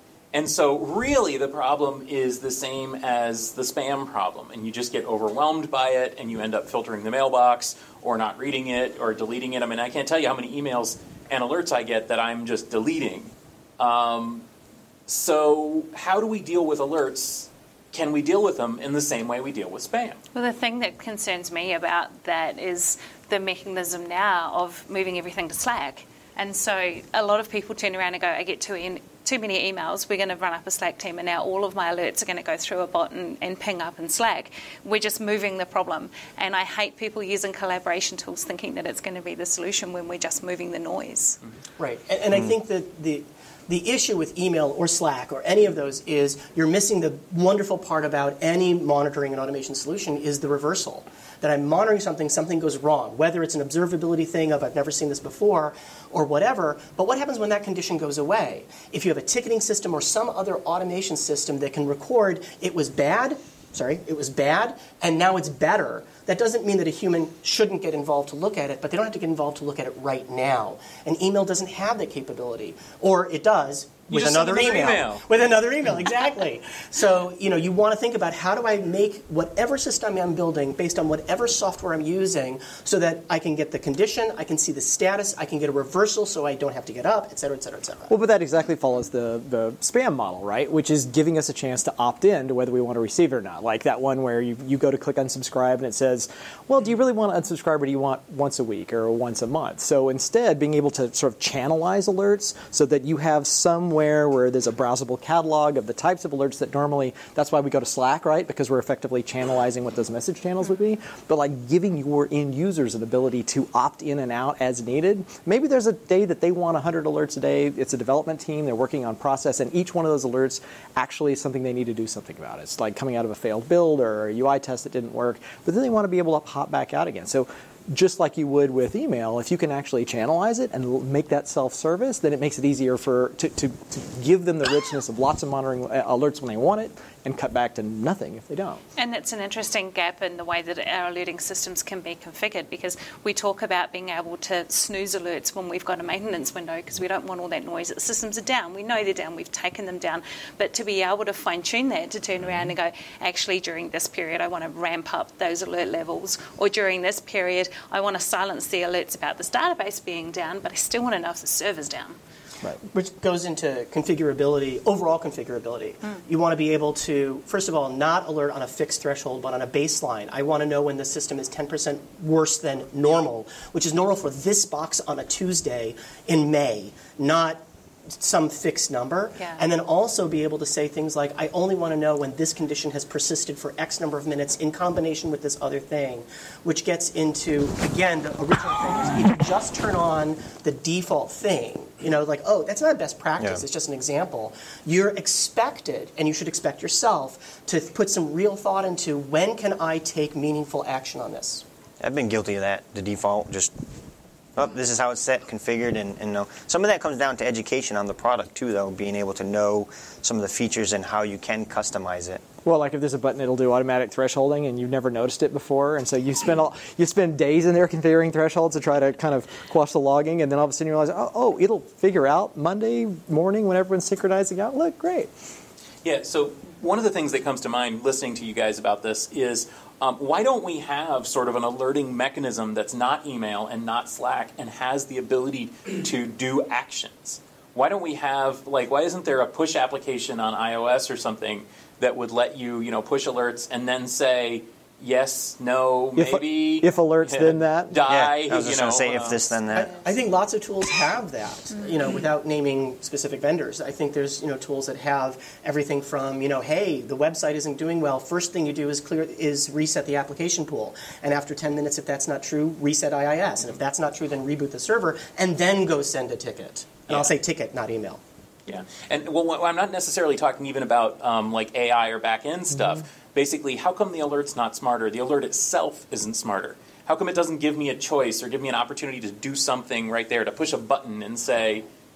And so, really, the problem is the same as the spam problem, and you just get overwhelmed by it, and you end up filtering the mailbox, or not reading it, or deleting it. I mean, I can't tell you how many emails and alerts I get that I'm just deleting. Um, so, how do we deal with alerts? Can we deal with them in the same way we deal with spam? Well, the thing that concerns me about that is the mechanism now of moving everything to Slack. And so a lot of people turn around and go, I get in, too many emails, we're going to run up a Slack team, and now all of my alerts are going to go through a bot and, and ping up in Slack. We're just moving the problem. And I hate people using collaboration tools thinking that it's going to be the solution when we're just moving the noise. Right, and, and I mm. think that the the issue with email or Slack or any of those is you're missing the wonderful part about any monitoring and automation solution is the reversal. That I'm monitoring something, something goes wrong, whether it's an observability thing of I've never seen this before or whatever. But what happens when that condition goes away? If you have a ticketing system or some other automation system that can record it was bad, sorry, it was bad, and now it's better. That doesn't mean that a human shouldn't get involved to look at it, but they don't have to get involved to look at it right now. And email doesn't have that capability, or it does with another another email. email. With another email, exactly. so you know, you want to think about how do I make whatever system I'm building based on whatever software I'm using, so that I can get the condition, I can see the status, I can get a reversal, so I don't have to get up, et cetera, et cetera, et cetera. Well, but that exactly follows the, the spam model, right? Which is giving us a chance to opt in to whether we want to receive it or not. Like that one where you, you go to click unsubscribe and it says, well, do you really want to unsubscribe or do you want once a week or once a month? So instead, being able to sort of channelize alerts so that you have somewhere where there's a browsable catalog of the types of alerts that normally, that's why we go to Slack, right? Because we're effectively channelizing what those message channels would be. But like giving your end users an ability to opt in and out as needed. Maybe there's a day that they want 100 alerts a day. It's a development team. They're working on process, and each one of those alerts actually is something they need to do something about. It's like coming out of a failed build or a UI test that didn't work, but then they want to be able to hop back out again. So just like you would with email, if you can actually channelize it and make that self-service, then it makes it easier for to, to, to give them the richness of lots of monitoring uh, alerts when they want it, and cut back to nothing if they don't. And it's an interesting gap in the way that our alerting systems can be configured because we talk about being able to snooze alerts when we've got a maintenance window because we don't want all that noise. The systems are down. We know they're down. We've taken them down. But to be able to fine tune that, to turn around and go, actually, during this period, I want to ramp up those alert levels. Or during this period, I want to silence the alerts about this database being down, but I still want to know if the server's down. Right. which goes into configurability, overall configurability. Hmm. You want to be able to, first of all, not alert on a fixed threshold, but on a baseline. I want to know when the system is 10% worse than normal, which is normal for this box on a Tuesday in May, not some fixed number, Yeah. and then also be able to say things like, I only want to know when this condition has persisted for X number of minutes in combination with this other thing, which gets into, again, the original thing is you just turn on the default thing, you know, like, oh, that's not best practice, Yeah. it's just an example. You're expected, and you should expect yourself, to put some real thought into when can I take meaningful action on this? I've been guilty of that. The default, just, oh, this is how it's set, configured, and, and know. Some of that comes down to education on the product too, though, being able to know some of the features and how you can customize it. Well, like if there's a button, it'll do automatic thresholding, and you've never noticed it before, and so you spend all, you spend days in there configuring thresholds to try to kind of quash the logging, and then all of a sudden you realize, oh, oh it'll figure out Monday morning when everyone's synchronizing out. Look, great. Yeah, so one of the things that comes to mind listening to you guys about this is um, why don't we have sort of an alerting mechanism that's not email and not Slack and has the ability to do actions? Why don't we have, like, why isn't there a push application on iOS or something that would let you, you know, push alerts and then say, yes, no, If- maybe. if alerts, then that. Die. yeah, I was just going to say uh, if this, then I, that. I think lots of tools have that, you know, without naming specific vendors. I think there's, you know, tools that have everything from, you know, hey, the website isn't doing well. First thing you do is clear is reset the application pool. And after 10 minutes, if that's not true, reset IIS. And if that's not true, then reboot the server and then go send a ticket. And Yeah. I'll say ticket, not email. Yeah, and well, I'm not necessarily talking even about um, like AI or back end stuff. Mm-hmm. Basically, how come the alert's not smarter? The alert itself isn't smarter. How come it doesn't give me a choice or give me an opportunity to do something right there, to push a button and say,